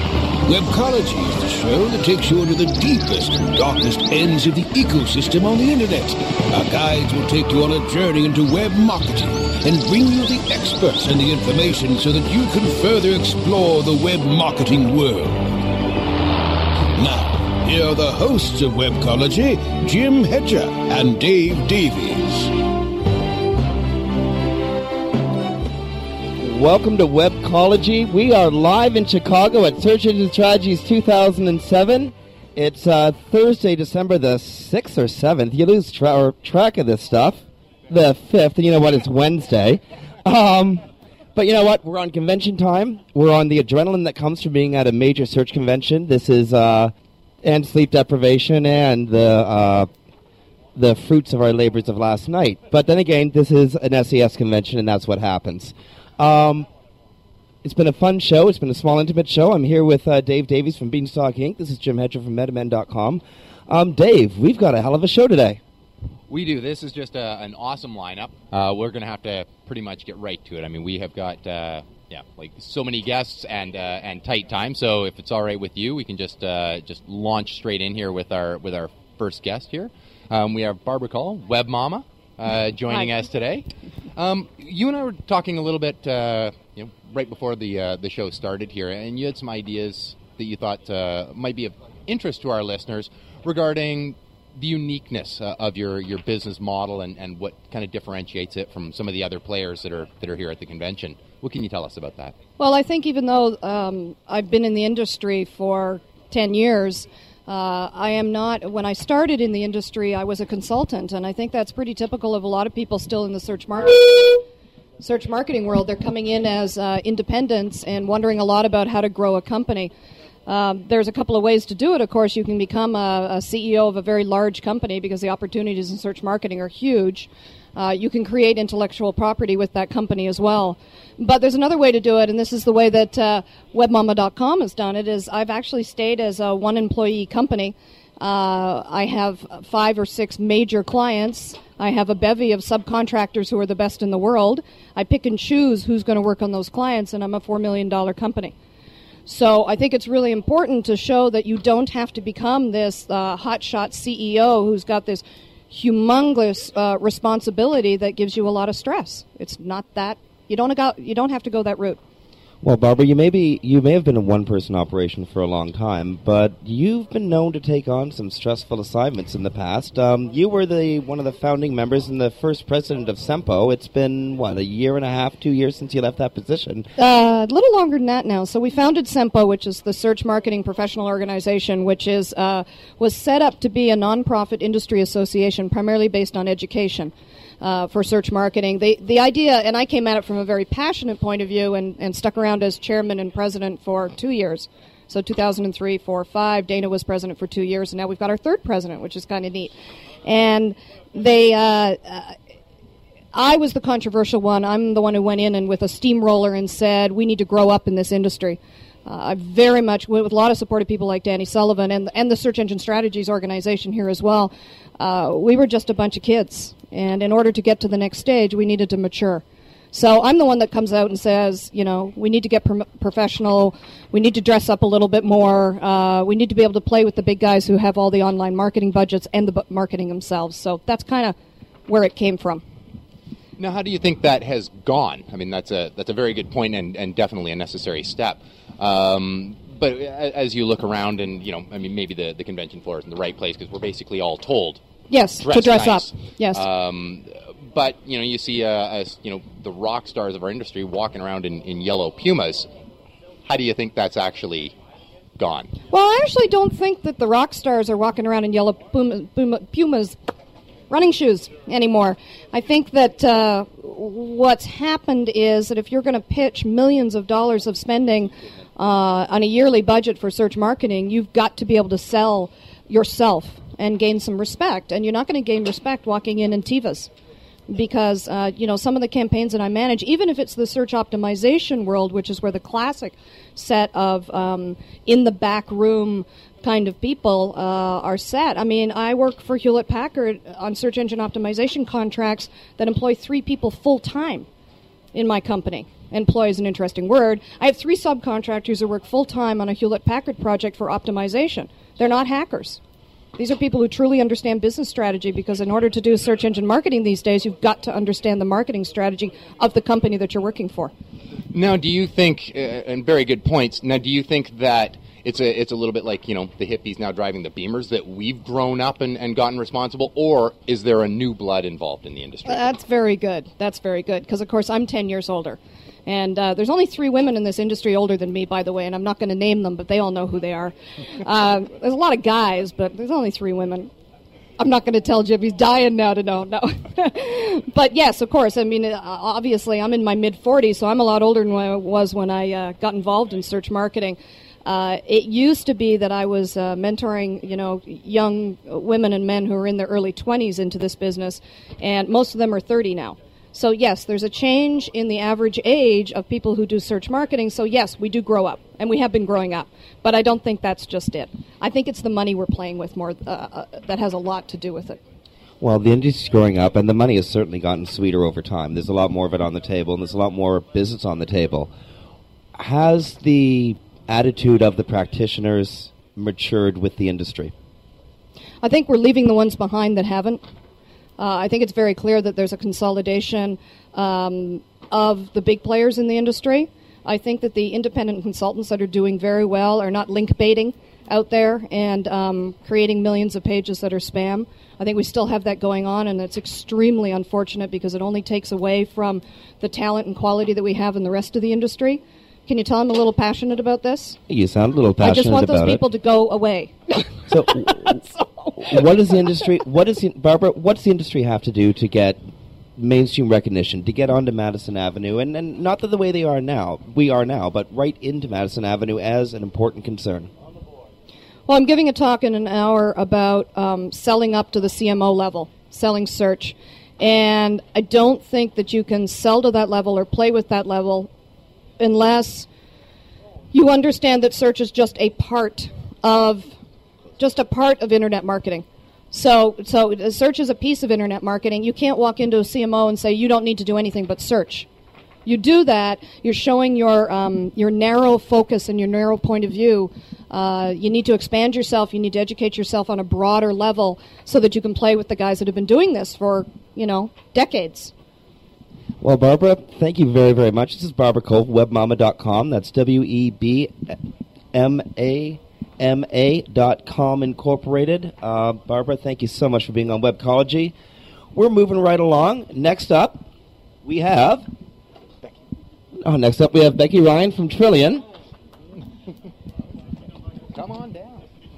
Webcology is the show that takes you into the deepest and darkest ends of the ecosystem on the internet. Our guides will take you on a journey into web marketing and bring you the experts and the information so that you can further explore the web marketing world. Now, here are the hosts of Webcology, Jim Hedger and Dave Davies. Welcome to Webcology. We are live in Chicago at Search Engine Strategies 2007. It's uh, Thursday, December the 6th or 7th. You lose tra- track of this stuff. The 5th, and you know what? It's Wednesday. Um, but you know what? We're on convention time. We're on the adrenaline that comes from being at a major search convention. This is, uh, and sleep deprivation and the, uh, the fruits of our labors of last night. But then again, this is an SES convention, and that's what happens. Um, it's been a fun show. It's been a small, intimate show. I'm here with uh, Dave Davies from Beanstalk Inc. This is Jim Hedger from MetaMen.com. Um, Dave, we've got a hell of a show today. We do. This is just a, an awesome lineup. Uh, we're going to have to pretty much get right to it. I mean, we have got uh, yeah, like so many guests and uh, and tight time. So if it's all right with you, we can just uh, just launch straight in here with our with our first guest here. Um, we have Barbara Coll, Web Mama, uh, joining Hi. us today. Um, you and I were talking a little bit, uh, you know, right before the uh, the show started here, and you had some ideas that you thought uh, might be of interest to our listeners regarding the uniqueness uh, of your, your business model and, and what kind of differentiates it from some of the other players that are that are here at the convention. What can you tell us about that? Well, I think even though um, I've been in the industry for 10 years, uh, I am not, when I started in the industry, I was a consultant, and I think that's pretty typical of a lot of people still in the search market. Search marketing world, they're coming in as uh, independents and wondering a lot about how to grow a company. Um, there's a couple of ways to do it. Of course, you can become a, a CEO of a very large company because the opportunities in search marketing are huge. Uh, you can create intellectual property with that company as well. But there's another way to do it, and this is the way that uh, WebMama.com has done it. Is I've actually stayed as a one employee company. Uh, I have five or six major clients. I have a bevy of subcontractors who are the best in the world. I pick and choose who's going to work on those clients, and I'm a $4 million company. So I think it's really important to show that you don't have to become this uh, hotshot CEO who's got this humongous uh, responsibility that gives you a lot of stress. It's not that you don't go, you don't have to go that route. Well, Barbara, you may be you may have been a one person operation for a long time, but you've been known to take on some stressful assignments in the past. Um, you were the one of the founding members and the first president of Sempo. It's been what a year and a half, two years since you left that position. Uh, a little longer than that now. So we founded Sempo, which is the Search Marketing Professional Organization, which is uh, was set up to be a nonprofit industry association, primarily based on education. Uh, for search marketing. The, the idea, and I came at it from a very passionate point of view and, and stuck around as chairman and president for two years. So 2003, 4, 5. Dana was president for two years, and now we've got our third president, which is kind of neat. And they, uh, uh, I was the controversial one. I'm the one who went in and with a steamroller and said, we need to grow up in this industry. Uh, I very much, with a lot of support of people like Danny Sullivan and, and the Search Engine Strategies organization here as well, uh, we were just a bunch of kids. And in order to get to the next stage, we needed to mature. So I'm the one that comes out and says, you know, we need to get pro- professional. We need to dress up a little bit more. Uh, we need to be able to play with the big guys who have all the online marketing budgets and the bu- marketing themselves. So that's kind of where it came from. Now, how do you think that has gone? I mean, that's a that's a very good point and, and definitely a necessary step. Um, but as you look around, and you know, I mean, maybe the, the convention floor is in the right place because we're basically all told Yes, dress to dress nice. up. Yes. Um, but you know, you see, uh, as, you know, the rock stars of our industry walking around in, in yellow pumas. How do you think that's actually gone? Well, I actually don't think that the rock stars are walking around in yellow puma, puma, pumas running shoes anymore. I think that uh, what's happened is that if you're going to pitch millions of dollars of spending uh, on a yearly budget for search marketing, you've got to be able to sell yourself and gain some respect. And you're not going to gain respect walking in in Tevas because uh, you know some of the campaigns that I manage, even if it's the search optimization world, which is where the classic set of um, in the back room kind of people uh, are set. I mean, I work for Hewlett Packard on search engine optimization contracts that employ three people full time in my company. employ is an interesting word. I have three subcontractors who work full time on a Hewlett Packard project for optimization. They're not hackers. These are people who truly understand business strategy because, in order to do search engine marketing these days, you've got to understand the marketing strategy of the company that you're working for. Now, do you think, uh, and very good points, now, do you think that it's a, it's a little bit like, you know, the hippies now driving the Beamers, that we've grown up and, and gotten responsible, or is there a new blood involved in the industry? That's very good. That's very good because, of course, I'm 10 years older. And uh, there's only three women in this industry older than me, by the way, and I'm not going to name them, but they all know who they are. Uh, there's a lot of guys, but there's only three women. I'm not going to tell Jim. He's dying now to know. No. but yes, of course. I mean, uh, obviously, I'm in my mid 40s, so I'm a lot older than I was when I uh, got involved in search marketing. Uh, it used to be that I was uh, mentoring, you know, young women and men who are in their early 20s into this business, and most of them are 30 now. So, yes, there's a change in the average age of people who do search marketing. So, yes, we do grow up, and we have been growing up. But I don't think that's just it. I think it's the money we're playing with more uh, uh, that has a lot to do with it. Well, the industry's growing up, and the money has certainly gotten sweeter over time. There's a lot more of it on the table, and there's a lot more business on the table. Has the attitude of the practitioners matured with the industry? I think we're leaving the ones behind that haven't. Uh, I think it's very clear that there's a consolidation um, of the big players in the industry. I think that the independent consultants that are doing very well are not link baiting out there and um, creating millions of pages that are spam. I think we still have that going on, and it's extremely unfortunate because it only takes away from the talent and quality that we have in the rest of the industry. Can you tell I'm a little passionate about this? You sound a little passionate about it. I just want those people it. to go away. So, what does the industry? What does the, Barbara? What's the industry have to do to get mainstream recognition to get onto Madison Avenue, and, and not that the way they are now, we are now, but right into Madison Avenue as an important concern? Well, I'm giving a talk in an hour about um, selling up to the CMO level, selling search. And I don't think that you can sell to that level or play with that level unless you understand that search is just a part of just a part of internet marketing. So, so search is a piece of internet marketing. You can't walk into a CMO and say you don't need to do anything but search. You do that, you're showing your um, your narrow focus and your narrow point of view. Uh, you need to expand yourself. You need to educate yourself on a broader level so that you can play with the guys that have been doing this for you know decades. Well, Barbara, thank you very, very much. This is Barbara Coll, webmama.com. That's W E B M A M A dot com incorporated. Uh, Barbara, thank you so much for being on Webcology. We're moving right along. Next up, we have. Becky. Oh, next up we have Becky Ryan from Trellian. Come on down.